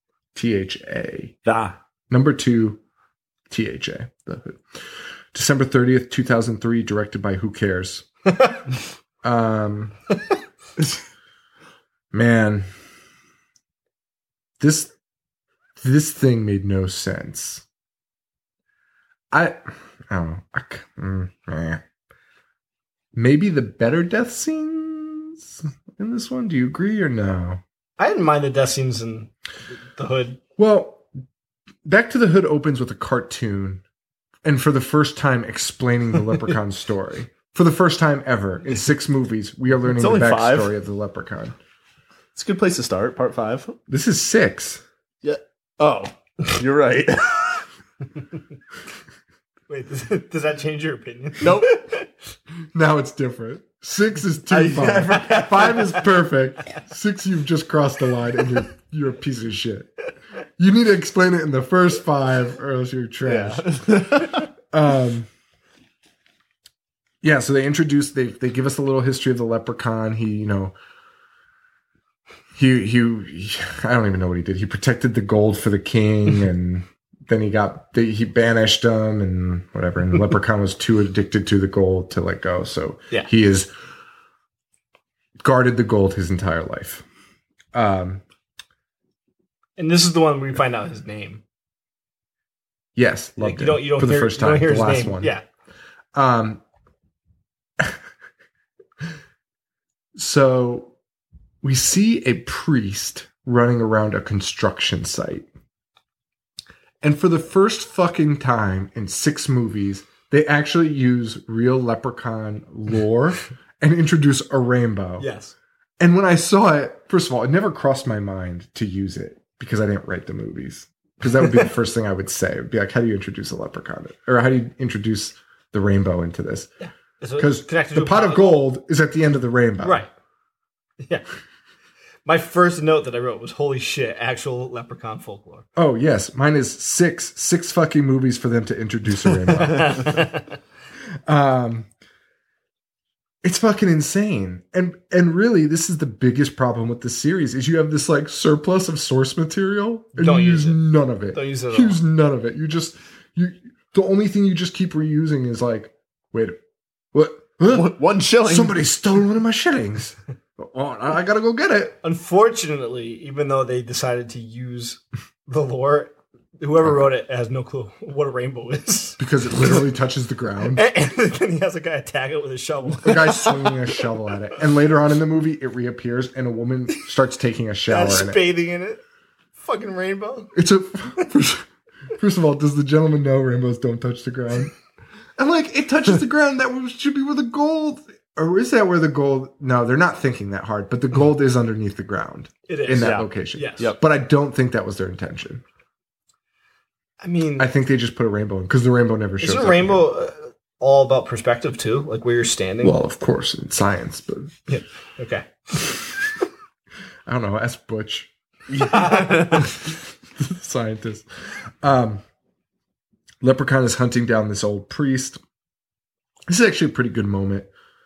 T H A. Da. Number two, T H A. The hood. December 30th, 2003, directed by Who Cares. um, man, this this thing made no sense. I, I don't know. I c- mm, eh. Maybe the better death scenes in this one. Do you agree or no? I didn't mind the death scenes in the hood. Well, Back to the Hood opens with a cartoon and for the first time explaining the leprechaun story. For the first time ever in six movies, we are learning It's the only five. backstory of the leprechaun. It's a good place to start. Part five. This is six. Oh, you're right. Wait, does, does that change your opinion? nope. Now it's different. Six is I- too far. I forgot. Five is perfect. Six, you've just crossed the line and you're, you're a piece of shit. You need to explain it in the first five or else you're trash. um yeah so they introduce they they give us a little history of the leprechaun he you know he, he i don't even know what he did he protected the gold for the king and then he got they, he banished him and whatever and the leprechaun was too addicted to the gold to let go so Yeah. he is guarded the gold his entire life um And this is the one where you find out his name. yes loved Like, you it don't. You don't for hear, the first You time don't hear the his last name. one Yeah. Um, so we see a priest running around a construction site. And for the first fucking time in six movies, they actually use real leprechaun lore and introduce a rainbow. Yes. And when I saw it, first of all, it never crossed my mind to use it because I didn't write the movies. Because that would be the first thing I would say. It would be like, how do you introduce a leprechaun? Or how do you introduce the rainbow into this? So it's Because connected the to a pot of gold is at the end of the rainbow. Right. Yeah. My first note that I wrote was, "Holy shit! Actual leprechaun folklore." Oh, yes. Mine is six, six fucking movies for them to introduce a rainbow. um it's fucking insane and and really this is the biggest problem with the series is you have this like surplus of source material and Don't you use it. none of it Don't use it at use none of it you just you the only thing you just keep reusing is like wait what huh? One- One shilling. somebody stole one of my shillings oh, i I gotta go get it Unfortunately, even though they decided to use the lore, Whoever wrote it has no clue what a rainbow is. because it literally touches the ground. and then he has a guy attack it with a shovel. The guy's swinging a shovel at it, and later on in the movie, it reappears, and a woman starts taking a shower That's in it. bathing in it. Fucking rainbow. It's a first, first of all, does the gentleman know rainbows don't touch the ground? And like it touches the ground, that was- should be where the gold, or is that where the gold? No, they're not thinking that hard, but the gold is underneath the ground It is. in that Yeah. location. Yes. Yep. But I don't think that was their intention. I mean, I think they just put a rainbow in because the rainbow never shows. isn't up rainbow uh, all about perspective too? Like where you're standing? again. Well, of course, in science, but Yeah. Okay. I don't know. Ask Butch, scientist. Um, Leprechaun is hunting down this old priest. This is actually a pretty good moment.